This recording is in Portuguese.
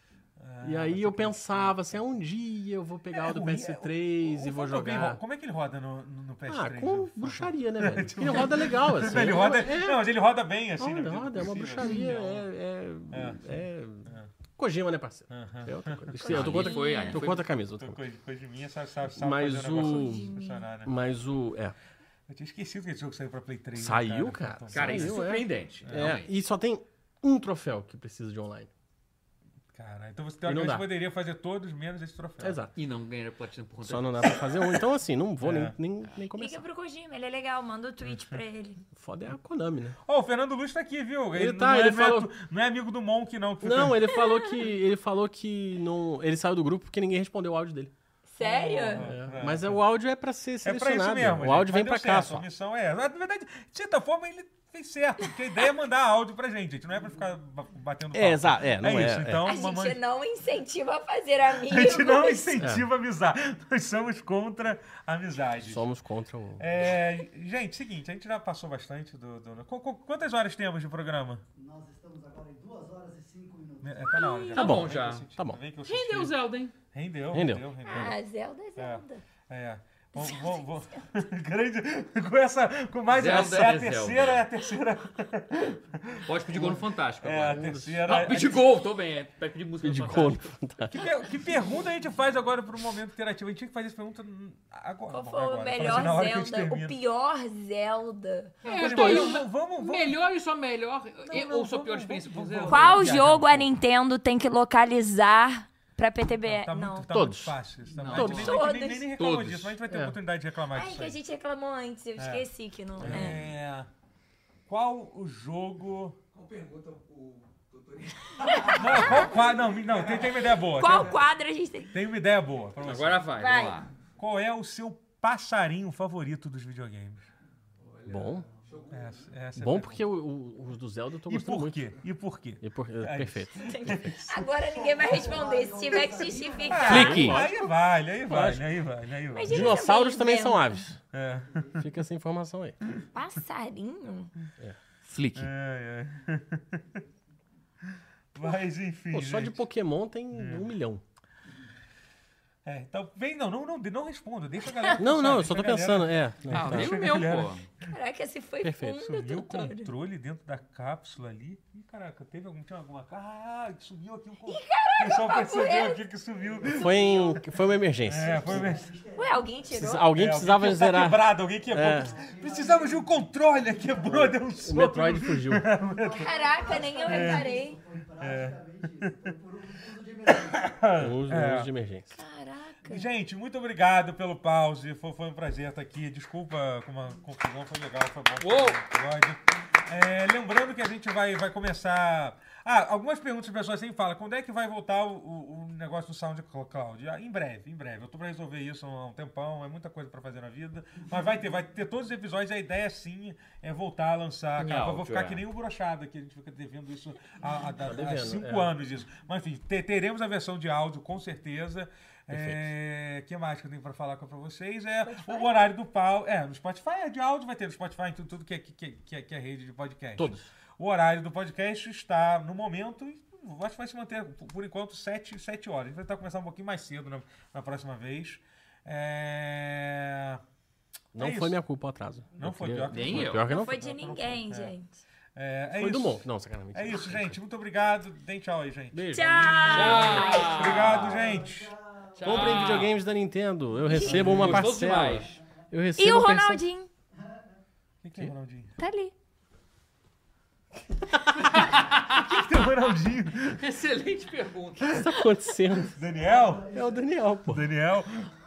Ah, e aí eu pensava assim, ah, um dia eu vou pegar É o do ruim, PS3 O e vou Phantom Pain ro- jogar. Como é que ele roda no, no no PS3? Ah, né? com bruxaria, né, velho? Ele roda legal, assim. Ele roda, É, Não, mas ele roda bem, assim. roda, né? assim, roda, é uma bruxaria, é... é, é, Kojima, né, parceiro? É outra coisa. Esqueci, eu tô Aí contra, foi, aí tô foi- contra a camisa. outra Então, camisa. Coisa, coisa de minha, sabe, sabe, sabe Mas fazer um negócio o- de funcionar, né? Mas o... É. Eu tinha esquecido que esse jogo saiu pra Play 3. né, Saiu, cara? cara? Então, Cara, isso é Saiu, é. surpreendente. É, realmente. e só tem um troféu que precisa de online. Cara, então você teoricamente poderia fazer todos menos esse troféu. Exato. E não ganhar platina por conta Só não dá pra fazer um. Então, assim, não vou É. nem, nem, nem Liga começar. pro Kojima, ele é legal, manda o tweet pra ele. Foda é a Konami, né? Ó, o Fernando Luz tá aqui, viu? Ele não tá, é- ele não é falou- tu- não é amigo do Monk, não. que você Não, tá- ele falou que. Ele falou que não. Ele saiu do grupo porque ninguém respondeu o áudio dele. Sério? É. Mas é, o áudio é pra ser É pra selecionado. isso mesmo. o áudio gente. vem Mas pra deu cá certo, só. A missão é essa. Ah, Na verdade, de certa forma, ele fez certo, porque a ideia é mandar áudio pra gente. A gente não é pra ficar ba- batendo É, papo. exato, é, não é, isso, é. então, A gente mamãe... não incentiva a fazer amigos. A gente não incentiva a amizade. Nós somos contra a amizade. Somos contra o. É, gente, seguinte, a gente já passou bastante do. do- qu- qu- quantas horas temos de programa? Nós estamos agora em 2 horas e 5 minutos. É, tá na hora já. Tá bom, Vem que eu já. senti- Tá bom. vem que eu senti. Rendeu o Zelda, hein? Rendeu, rendeu, Rendeu. rendeu. Ah, Zelda é Zelda. É. Vou, vou, vou. Grande. Com essa. Com mais um Zelda essa é a é Zelda. terceira. É a terceira. Pode pedir gol no Fantástico É a um agora. terceira. Ah, pedir gol, tô bem. É, pode pedir música De no Fantástico. corno. Tá. Que, per- que pergunta a gente faz agora pro momento interativo? A gente tinha que fazer essa pergunta agora. Qual bom, foi agora. o Fazer na melhor hora que a gente Zelda? O termina. pior Zelda? É, Mas tô aí. vamos, vamos, vamos. Melhor e só melhor. e- não, ou sua vamos- pior experiência com vamos- Zelda. Qual viajar jogo um a pouco. Nintendo tem que localizar pra PTBR? Tá É, não. muito, tá Todos. muito fácil. isso, Tá Não. a gente nem- nem- Todos. Nem, nem, reclamou Todos. disso, mas a gente vai ter É. oportunidade de reclamar Ai, disso. que a aí. gente reclamou antes, eu esqueci que não. É. É, Qual o jogo. Qual pergunta o doutor Não, qual, qual, não, não tem, tem uma ideia boa. Qual quadro a gente tem? Tem, tem uma ideia boa. pra você. Agora vai, Vai. vamos lá. Qual é o seu passarinho favorito dos videogames? Bom. Essa, essa é a Bom pergunta. porque o- o- os do Zelda eu tô E gostando por muito. quê? E por quê? E por- é, Aí. Perfeito. Agora ninguém vai responder, se tiver que justificar. Clique. Aí vale, aí vale, aí vale, aí vale. Mas ele Dinossauros também inventa. são aves. É. Fica essa informação aí. Passarinho? Flick. É, é. Mas enfim. Pô, só de gente. Pokémon tem um milhão. É, então, vem, não, não, não, não responda, deixa a galera. Não, não, eu pensar, só tô deixa a pensando. galera- É. Ah, Então, né? nem o meu, pô. Caraca, esse foi Perfeito. fundo, Sumiu o doutor. controle dentro da cápsula ali. Ih, caraca, teve algum, tinha alguma. Ah, sumiu aqui o controle. Ih, caraca, tá o pessoal percebeu aqui que sumiu. Foi, em- foi uma emergência. É, foi mesmo. Ué, alguém tirou? Alguém É, precisava alguém que Tá zerar. É. quebrado, alguém quebrou. Precisamos de um controle, quebrou, deu um O soco. Metroid fugiu. É. Caraca, nem É. eu reparei. Foi Ah, praticamente isso. Foi por um uso de emergência. O uso, o uso de emergência. Caraca. Gente, muito obrigado pelo pause. Foi, foi um prazer estar aqui. Desculpa como a confusão, foi legal, foi bom. fazer Uou! o episódio. É, lembrando que a gente vai, vai começar. Ah, algumas perguntas que as pessoas sempre falam: quando é que vai voltar o, o- o negócio do SoundCloud? Ah, em breve, em breve. Eu tô pra resolver isso há um tempão, é muita coisa pra fazer na vida. Mas vai ter, vai ter todos os episódios. A ideia sim é voltar a lançar. Em Cara, eu vou áudio, ficar é. que nem o brochado aqui, a gente fica devendo isso há, há- há devendo, cinco é. anos isso. Mas enfim, te- teremos a versão de áudio com certeza. É, que mais que eu tenho pra falar com- pra vocês? É o horário do pau. É, no Spotify é de áudio, vai ter no Spotify, em tudo, tudo que, é, que, que, é- que é rede de podcast. Todos. O horário do podcast está no momento. eu Acho que vai se manter, por- por enquanto, sete sete horas. A gente vai tentar começar um pouquinho mais cedo na, na próxima vez. É, Não é isso. foi minha culpa o atraso. Não Eu foi queria- pior que- Nem foi eu. Pior que Não não foi foi. de ninguém, gente. é, é Foi do isso. Monk. Não, sacanagem. É isso, gente. Muito obrigado. Deem tchau aí, gente. Beijo. Tchau. Obrigado, gente. Ah. Tchau. Comprem videogames da Nintendo. Eu recebo uma Gostou parcela. demais. Eu recebo E o uma parcela- Ronaldinho? O que, que é o Ronaldinho? Tá ali. Tem o Ronaldinho. Excelente pergunta. O que tá acontecendo? Daniel? É o Daniel, pô. Daniel?